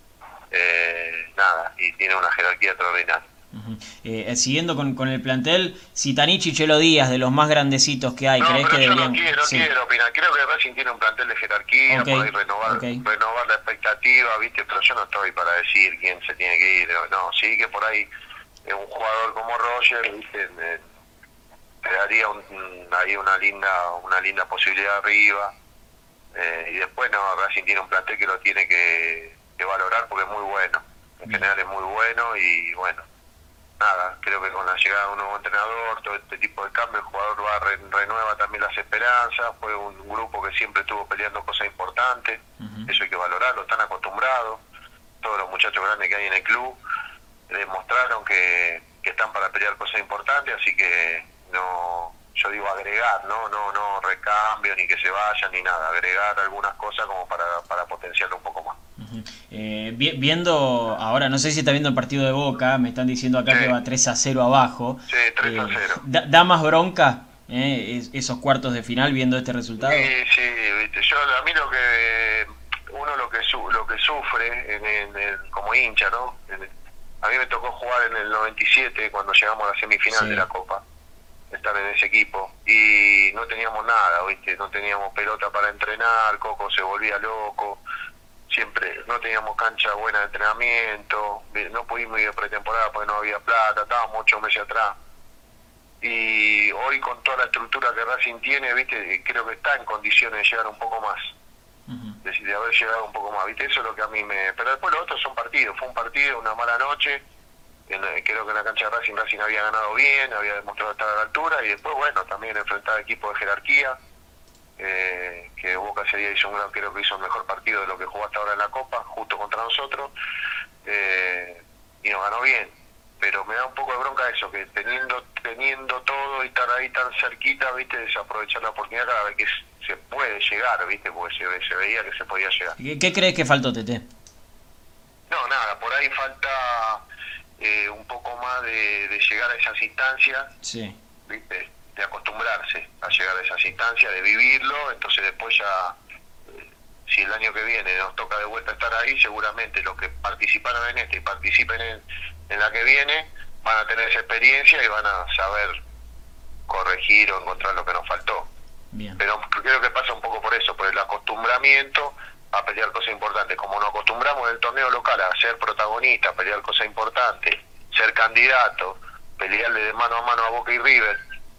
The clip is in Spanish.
eh, nada, y tiene una jerarquía extraordinaria. Ujú. Eh, siguiendo con, con el plantel, Tanichi y Chelo Díaz, de los más grandecitos que hay, no, ¿crees que yo deberían...? no quiero, Sí. quiero opinar. Creo que Racing tiene un plantel de jerarquía, Ok, por ahí renovar, renovar la expectativa, ¿viste? Pero yo no estoy para decir quién se tiene que ir. No, sí que por ahí eh, un jugador como Roger, ¿viste? Te daría un- ahí una linda una linda posibilidad arriba. Eh, y después, no, Racing tiene un plantel que lo tiene que, que valorar porque es muy bueno. En Bien. general es muy bueno y bueno, nada, creo que con la llegada de un nuevo entrenador, todo este tipo de cambio, el jugador va re- renueva también las esperanzas, fue un grupo que siempre estuvo peleando cosas importantes, eso hay que valorarlo, están acostumbrados, todos los muchachos grandes que hay en el club demostraron que, que están para pelear cosas importantes, así que no, yo digo agregar, no, no, no recambio ni que se vayan ni nada, agregar algunas cosas como para, para potenciarlo un poco más. Eh, vi- viendo, ahora no sé si está viendo el partido de Boca, me están diciendo acá Sí. que va 3 a 0 abajo. Sí, 3 a Eh, 0. da, da más bronca eh, es- esos cuartos de final viendo este resultado? Sí, sí, viste, yo a mí lo que uno lo que su, lo que sufre en, en- en- como hincha, ¿no? En- a mí me tocó jugar en el 97 cuando llegamos a la semifinal Sí. de la Copa, estar en ese equipo. Y no teníamos nada, viste, no teníamos pelota para entrenar, Coco se volvía loco, siempre no teníamos cancha buena de entrenamiento, no pudimos ir de pretemporada porque no había plata, estábamos ocho meses atrás. Y hoy con toda la estructura que Racing tiene, viste, creo que está en condiciones de llegar un poco más, Ujú. de, de haber llegado un poco más, viste, eso es lo que a mí me... Pero después los otros son partidos, fue un partido, una mala noche, en- creo que en la cancha de Racing Racing había ganado bien, había demostrado estar a la altura y después, bueno, también enfrentar equipos de jerarquía, eh, que Boca ese día hizo un gran, creo que hizo el mejor partido de lo que jugó hasta ahora en la Copa, justo contra nosotros, eh, y nos ganó bien. Pero me da un poco de bronca eso, que teniendo teniendo todo y estar ahí tan cerquita, viste, desaprovechar la oportunidad cada vez que se puede llegar, viste, porque se, se veía que se podía llegar. ¿Qué, qué crees que faltó, Tete? No, nada, por ahí falta eh, un poco más de, de llegar a esas instancias, Sí. ¿viste? de acostumbrarse a llegar a esas instancias, de vivirlo, entonces después ya, eh, si el año que viene nos toca de vuelta estar ahí, seguramente los que participaron en este y participen en, en la que viene van a tener esa experiencia y van a saber corregir o encontrar lo que nos faltó. Bien. Pero creo que pasa un poco por eso, por el acostumbramiento a pelear cosas importantes. Como nos acostumbramos en el torneo local a ser protagonistas, pelear cosas importantes, ser candidato, pelearle de mano a mano a Boca y River,